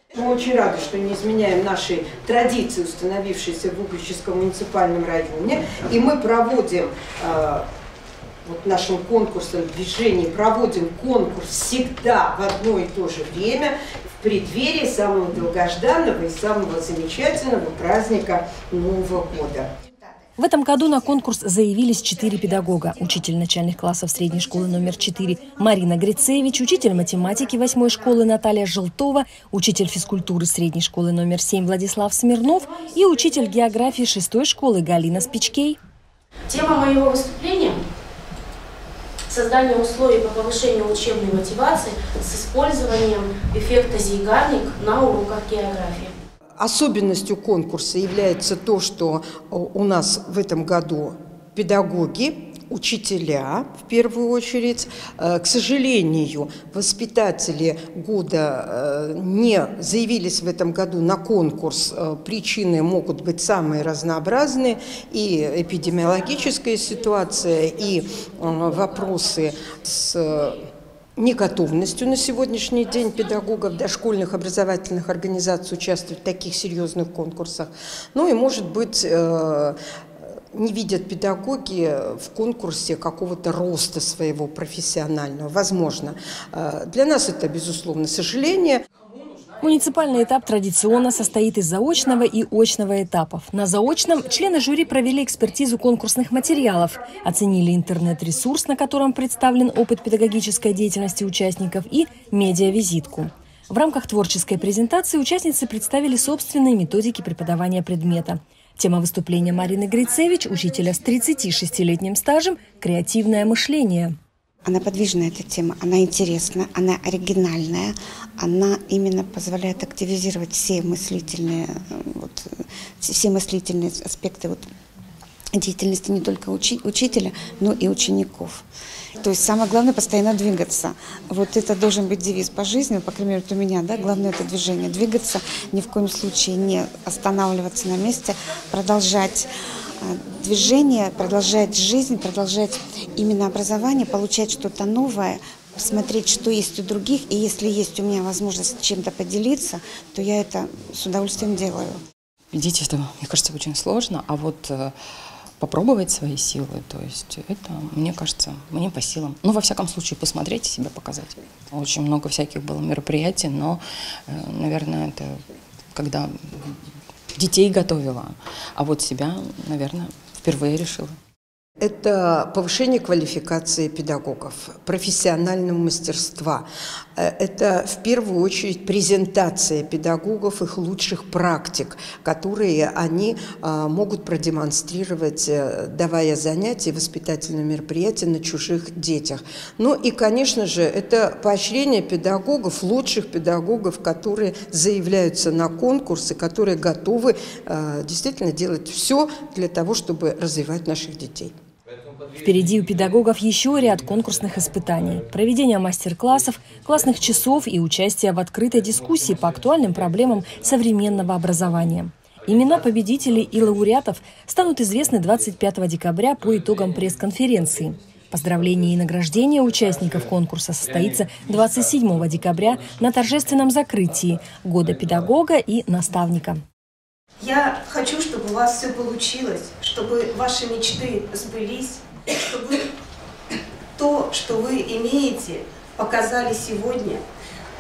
Мы очень рады, что не изменяем нашей традиции, установившейся в Угличском муниципальном районе. И мы проводим э, вот нашим конкурсом движений, проводим конкурс всегда в одно и то же время, преддверии самого долгожданного и самого замечательного праздника Нового года. В этом году на конкурс заявились четыре педагога. Учитель начальных классов средней школы номер 4 Марина Грицевич, учитель математики восьмой школы Наталья Желтова, учитель физкультуры средней школы номер 7 Владислав Смирнов и учитель географии шестой школы Галина Спичкей. Тема моего выступления – создание условий по повышению учебной мотивации с использованием эффекта Зейгарник на уроках географии. Особенностью конкурса является то, что у нас в этом году педагоги, учителя в первую очередь. Э, к сожалению, воспитатели года э, не заявились в этом году на конкурс. Э, причины могут быть самые разнообразные. И эпидемиологическая ситуация, и вопросы с неготовностью на сегодняшний день педагогов дошкольных образовательных организаций участвовать в таких серьезных конкурсах. Ну и, может быть, не видят педагоги в конкурсе какого-то роста своего профессионального. Возможно. Э, для нас это, безусловно, сожаление. Муниципальный этап традиционно состоит из заочного и очного этапов. На заочном члены жюри провели экспертизу конкурсных материалов, оценили интернет-ресурс, на котором представлен опыт педагогической деятельности участников и медиавизитку. В рамках творческой презентации участницы представили собственные методики преподавания предмета. Тема выступления Марины Грицевич, учителя с 36-летним стажем «Креативное мышление». Она подвижная, эта тема, она интересная, она оригинальная, она именно позволяет активизировать все мыслительные, вот, все мыслительные аспекты вот, деятельности не только учи, учителя, но и учеников. То есть самое главное постоянно двигаться. Вот это должен быть девиз по жизни, по крайней мере, у меня, да, главное это движение. Двигаться, ни в коем случае не останавливаться на месте, продолжать а, движение, продолжать жизнь, продолжать именно образование, получать что-то новое, смотреть, что есть у других, и если есть у меня возможность чем-то поделиться, то я это с удовольствием делаю. Дети это, мне кажется, очень сложно, а вот э, попробовать свои силы, то есть это, мне кажется, мне по силам. Ну, во всяком случае, посмотреть себя показать. Очень много всяких было мероприятий, но, э, наверное, это когда детей готовила, а вот себя, наверное, впервые решила. Это повышение квалификации педагогов, профессионального мастерства. Э, это в первую очередь презентация педагогов, их лучших практик, которые они а, могут продемонстрировать, э, давая занятия, воспитательные мероприятия на чужих детях. Ну и, конечно же, это поощрение педагогов, лучших педагогов, которые заявляются на конкурсы, которые готовы э, действительно делать все для того, чтобы развивать наших детей. Впереди у педагогов еще ряд конкурсных испытаний. Проведение мастер-классов, классных часов и участие в открытой дискуссии по актуальным проблемам современного образования. Имена победителей и лауреатов станут известны 25 декабря по итогам пресс-конференции. Поздравление и награждение участников конкурса состоится 27 декабря на торжественном закрытии Года педагога и наставника. Я хочу, чтобы у вас все получилось, чтобы ваши мечты сбылись, чтобы то, что вы имеете, показали сегодня.